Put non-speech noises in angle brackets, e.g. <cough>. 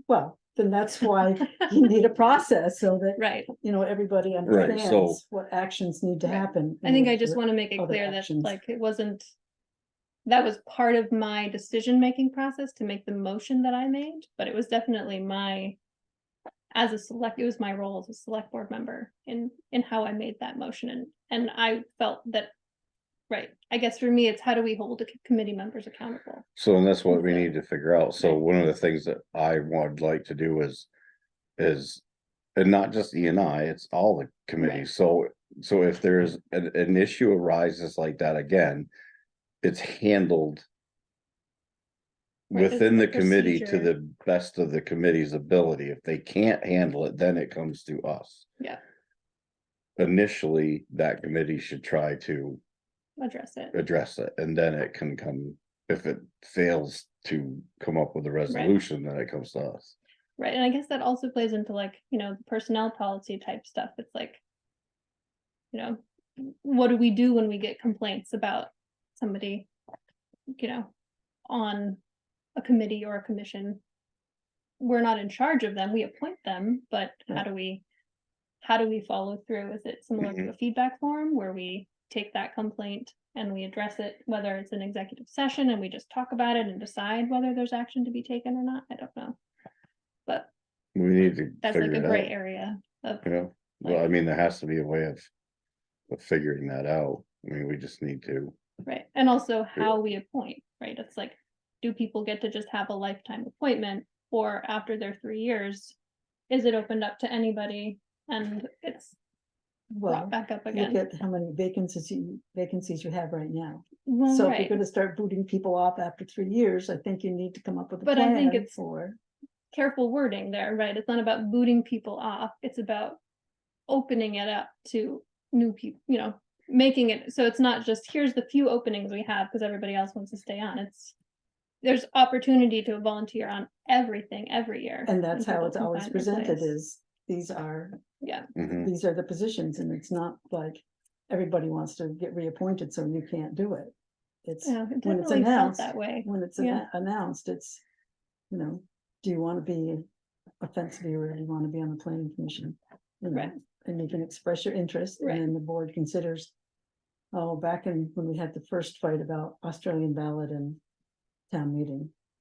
Well, then that's <laughs> why you need a process so that right. you know, everybody so- understands what actions need to Right. happen. I in think I order just for- want to make it other clear that actions. like it wasn't. That was part of my decision-making process to make the motion that I made, but it was definitely my. As a select, it was my role as a select board member in in how I made that motion and and I felt that. Right, I guess for me, it's how do we hold the c- committee members accountable? so and that's what we Okay. need to figure out, so Right. one of the things that I would like to do is. Is, and not just E and I, it's all the committees, so, so if there's an, an issue arises like that again. It's handled Right, there's within the a committee to procedure. the best of the committee's ability. If they can't handle it, then it comes to us. Yeah. Initially, that committee should try to Address it, address it, and then it can come, if it fails to come up with a resolution, then it comes to us. right? And I guess that also plays into like, you know, personnel policy type stuff. It's like. you know, what do we do when we get complaints about somebody, you know, on a committee or a commission? We're not in charge of them, we appoint them, but how Right. do we, how do we follow through? Is it similar Mm-hmm. to a feedback form where we take that complaint and we address it, whether it's an executive session and we just talk about it and decide whether there's action to be taken or not? I don't know. But We need to that's like figure a it gray out, area of, you know, well, I mean, there has to be a way of. Of figuring that out, I mean, we just need to, Right, and also how we appoint, right? It's like, do people get to just have a lifetime appointment? Or after their three years, is it opened up to anybody and it's brought Well, back up look again? at how many vacancies you, vacancies you have right now. Well, So if you're right, gonna start booting people off after three years, I think you need to come up with a But I think plan it's- for. careful wording there, right? It's not about booting people off, it's about opening it up to new people, you know, making it, so it's not just, here's the few openings we have because everybody else wants to stay on, it's there's opportunity to volunteer on everything every year. And that's how people it's can always find their presented place. Mm. is, these are, Yeah. Mhm. these are the positions and it's not like everybody wants to get reappointed, so you can't do it. It's, Yeah, it when it's definitely felt announced, that way. when it's Yeah. anno- announced, it's, you know, do you want to be a fence viewer? Do you want to be on the planning commission? You know, Right. And you can express your interest and Right. then the board considers. Oh, back in, when we had the first fight about Australian ballot and town meeting.